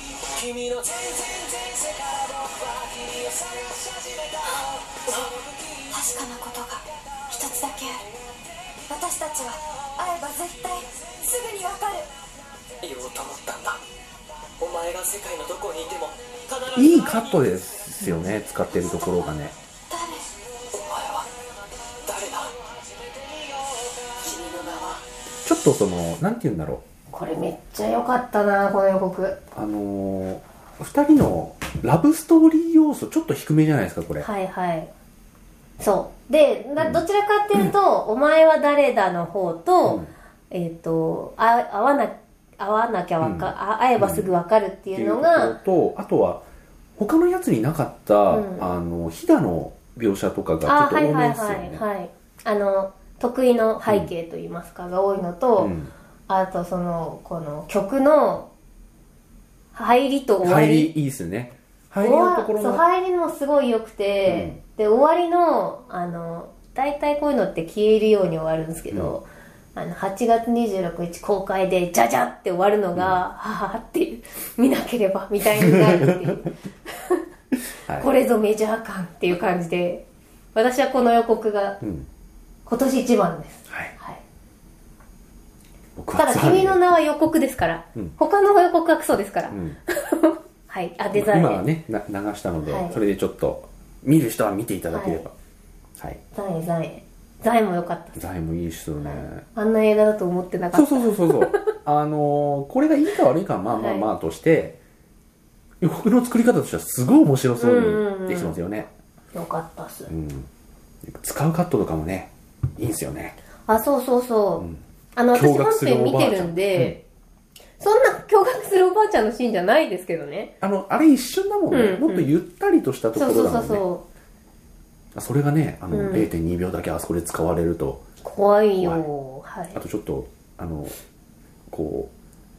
君の全然前世から僕は君を探し始めた確かなことが一つだけある私たちは会えば絶対すぐにわかる言おうと思ったんだお前が世界のどこにいても必ずいいカットですよね使ってるところがね誰お前は誰だ君の名はちょっとそのなんて言うんだろうこれめっちゃ良かったなこの予告はあのー、2人のラブストーリー要素ちょっと低めじゃないですかこれ、いはいそうでなどちらかってい うと「お前は誰だ」の方と「うんえっ、とあ会わな会わなきゃわか、うんあ会えばすぐわかるってっていいううとこのが、ろとあとは他のやつになかった、うんあの飛騨の描写とかあがちょっはとい多はめいですよはいねはいあの得意の背景といいますか、が多いのと、うんあとそのこの曲の入りと終わ入りりいいですね入終りのわところそうの入りもすごい良くて、で終わりのあの大体こういうのって消えるように終わるんですけど、あの8月26日公開でじゃじゃって終わるのが、はははっていう見なければみたいになるっていう。 はいこれぞメジャー感っていう感じで私はこの予告がうん今年一番です、はいはい、僕たはだ「ザーメ君ンの名は予告」ですから、うん他の予告がクソですから、ん はいあデザイン今はねな流したので、はいそれでちょっと見る人は見ていただければはい、ザインザインザインも良かったザイもいいですよね、あんな映画だと思ってなかそうったそうそうそうそうあのーこれがいいか悪いかはまあまあまあとして、予告の作り方としてはすごい面白そうにできてますよね、良かったっす、使うカットとかもねいいんすよねあそうそうそう、あの私驚愕本する編お見ばあちゃんてるんで、そんな驚愕するおばあちゃんのシーンじゃないですけどねあのあれ一瞬だもんね、うんうんもっとゆったりとしたとこそろうそうだもそんうねそあそれがねあの、うん0.2秒だけあそこで使われるとう怖いよはいあとちょっとあのこう